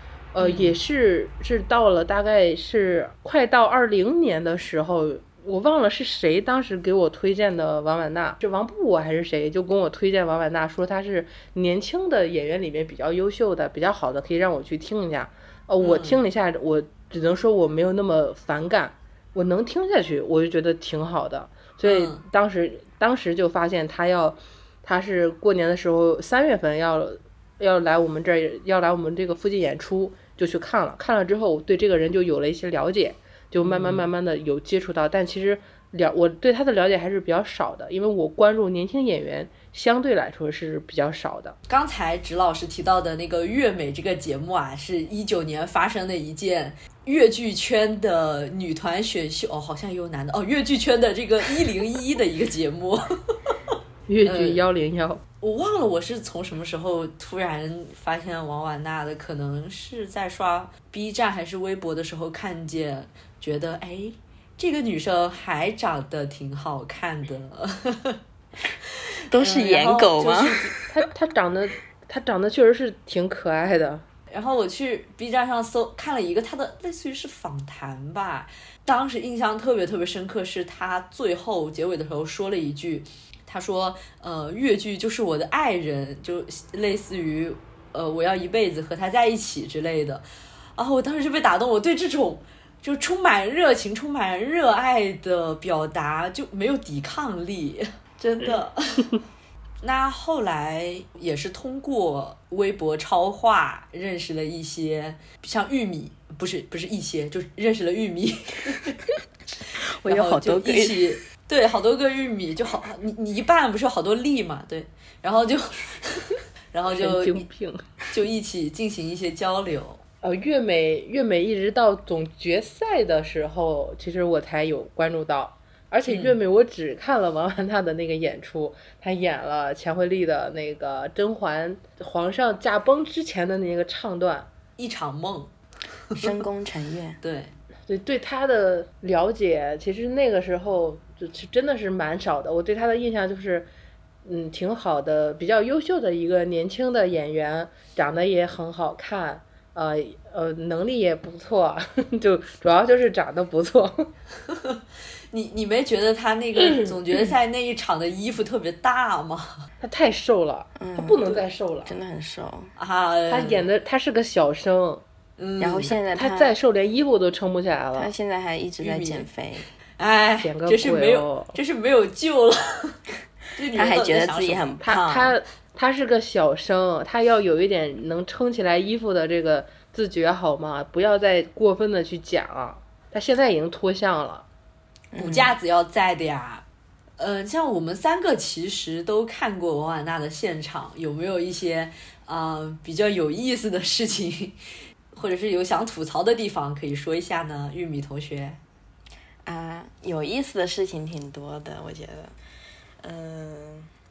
呃，也是是到了大概是快到二零年的时候，我忘了是谁当时给我推荐的王婉娜，是王布还是谁就跟我推荐王婉娜，说她是年轻的演员里面比较优秀的、比较好的，可以让我去听一下。呃，我听了一下，我只能说我没有那么反感，我能听下去，我就觉得挺好的。所以嗯当时当时就发现他要，他是过年的时候三月份要要来我们这儿，要来我们这个附近演出，就去看了。看了之后，我对这个人就有了一些了解，就慢慢慢慢的有接触到。但其实了，我对他的了解还是比较少的，因为我关注年轻演员相对来说是比较少的。刚才植老师提到的那个粤美这个节目啊，是一九年发生的一件越剧圈的女团选秀哦，好像也有男的哦，越剧圈的这个一零一的一个节目。粤剧幺零幺，我忘了我是从什么时候突然发现王婉娜的，可能是在刷 B 站还是微博的时候看见，觉得哎，这个女生还长得挺好看的。都是颜狗吗？她她长得她长得确实是挺可爱的。然后我去 B 站上搜看了一个她的类似于是访谈吧，当时印象特别特别深刻，是她最后结尾的时候说了一句。他说：“呃，越剧就是我的爱人，就类似于呃，我要一辈子和他在一起之类的。”然后我当时就被打动，我对这种就充满热情、充满热爱的表达就没有抵抗力，真的。那后来也是通过微博超话认识了一些像玉米，不是不是一些，就是认识了玉米。我有好多一起。对，好多个玉米就好，你你一半不是有好多粒嘛？对，然后就，然后就就一起进行一些交流。呃，粤美粤美一直到总决赛的时候，其实我才有关注到，而且粤美我只看了王 安娜的那个演出，她演了钱惠丽的那个甄嬛皇上驾崩之前的那个唱段，一场梦，深宫沉月，对。对对他的了解，其实那个时候就是真的是蛮少的。我对他的印象就是，嗯，挺好的，比较优秀的一个年轻的演员，长得也很好看，呃呃，能力也不错，就主要就是长得不错。你你没觉得他那个 总决赛那一场的衣服特别大吗？他太瘦了，他不能再瘦了，真的很瘦啊！他演的他是个小生。然后现在他再瘦，连衣服都撑不起来了。他现在还一直在减肥，哎，这是没有，这是没有救了。他还觉得自己很胖。他他是个小生，他要有一点能撑起来衣服的这个自觉好吗？不要再过分的去讲。他现在已经脱相了，骨架子要在的呀。嗯，像我们三个其实都看过王婉娜的现场，有没有一些呃比较有意思的事情？或者是有想吐槽的地方，可以说一下呢，玉米同学。啊，有意思的事情挺多的，我觉得。嗯，